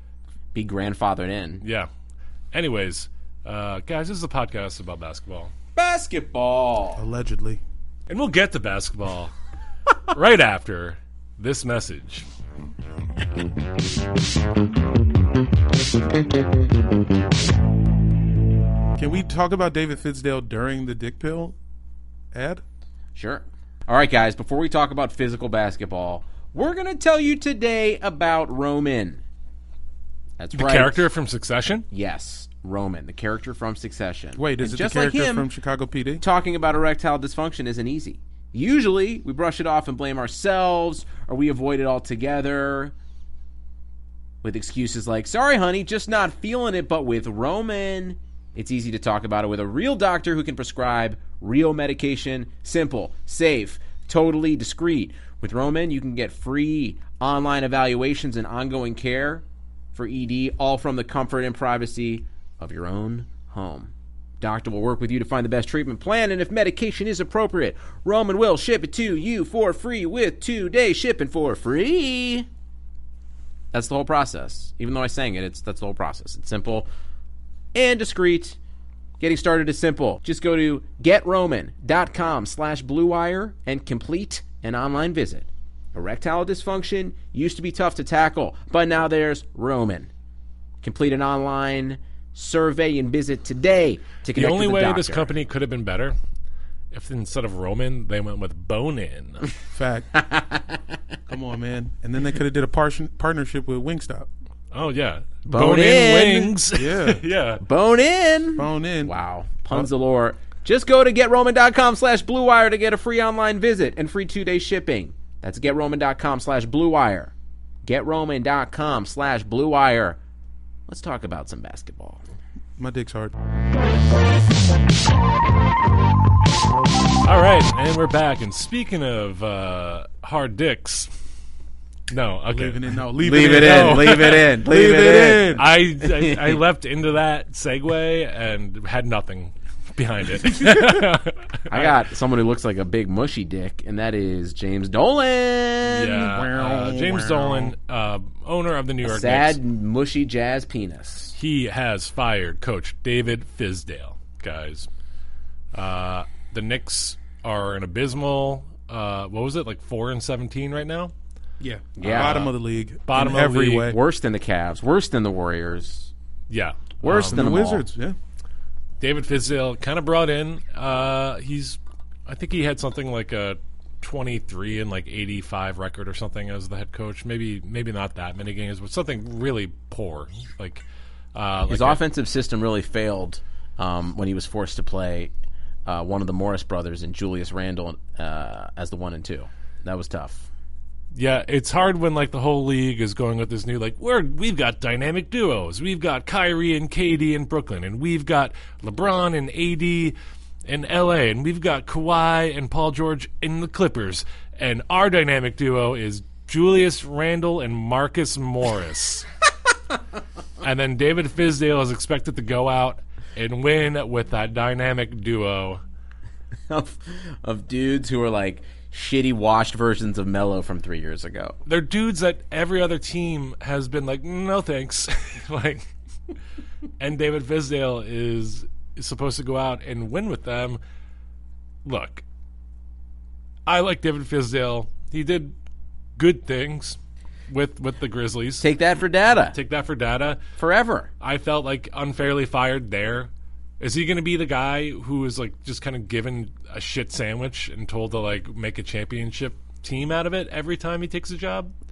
Be grandfathered in. yeah. Anyways, uh, guys, this is a podcast about basketball. Basketball. allegedly. And we'll get to basketball right after this message. Can we talk about David Fidsdale during the dick pill ad? Sure. All right, guys, before we talk about physical basketball, we're going to tell you today about Roman. That's right. Character from Succession? Yes, Roman, the character from Succession. Wait, is And it just the character like him, from Chicago PD? talking about erectile dysfunction isn't easy. Usually, we brush it off and blame ourselves, or we avoid it altogether with excuses like, sorry, honey, just not feeling it. But with Roman, it's easy to talk about it with a real doctor who can prescribe real medication. Simple, safe, totally discreet. With Roman, you can get free online evaluations and ongoing care for ED, all from the comfort and privacy of your own home. Doctor will work with you to find the best treatment plan, and if medication is appropriate, Roman will ship it to you for free with two day shipping for free. That's the whole process. Even though I sang it, it's that's the whole process. It's simple and discreet. Getting started is simple. Just go to getroman.com slash bluewire and complete an online visit. Erectile dysfunction used to be tough to tackle, but now there's Roman. Complete an online survey and visit today to The connect only with the way doctor. this company could have been better if instead of Roman, they went with Bonin. Fact. Come on, man. And then they could have did a par- partnership with Wingstop. Oh yeah, Bone in. wings. Yeah. yeah. Bone in. Phone in. Wow. Puns galore. Just go to getroman.com slash blue wire to get a free online visit and free two day shipping. That's getroman.com slash blue wire. Getroman.com slash blue wire. Let's talk about some basketball. My dick's hard. All right, and we're back. And speaking of uh, hard dicks, no, okay. Leaving it no. Leave, Leave it it, in. in. no. Leave it in. Leave it in. I, I I left into that segue and had nothing behind it. I got someone who looks like a big mushy dick, and that is James Dolan. yeah, uh, James Dolan, uh, owner of the New York Sad, Knicks, mushy jazz penis. he has fired Coach David Fizdale. Guys, uh, the Knicks are an abysmal. Uh, what was it like four and seventeen right now? Yeah. Yeah. Bottom of the league. Bottom in of the every league. way. Worse than the Cavs. Worse than the Warriors. Yeah, Worse Um, than The the Wizards. Yeah. David Fizdale kind of brought in. Uh, he's, I think he had something like a twenty-three and like eighty-five record or something as the head coach. Maybe maybe not that many games, but something really poor. Like, uh, His like a- offensive system really failed um, when he was forced to play uh, one of the Morris brothers and Julius Randle uh, as the one and two. That was tough. yeah, it's hard when like the whole league is going with this new like we're we've got dynamic duos. We've got Kyrie and KD in Brooklyn, and we've got LeBron and AD in LA, and we've got Kawhi and Paul George in the Clippers. And our dynamic duo is Julius Randle and Marcus Morris. and then David Fizdale is expected to go out and win with that dynamic duo. of, of dudes who are like shitty washed versions of Mello from three years ago. they're dudes that every other team has been like, no thanks. like, and David Fizdale is, is supposed to go out and win with them. Look, I like David Fizdale. He did good things with with the Grizzlies. Take, Take that for data. that for data. Forever. I felt like unfairly fired there. Is he going to be the guy who is like just kind of given a shit sandwich and told to like make a championship team out of it every time he takes a job?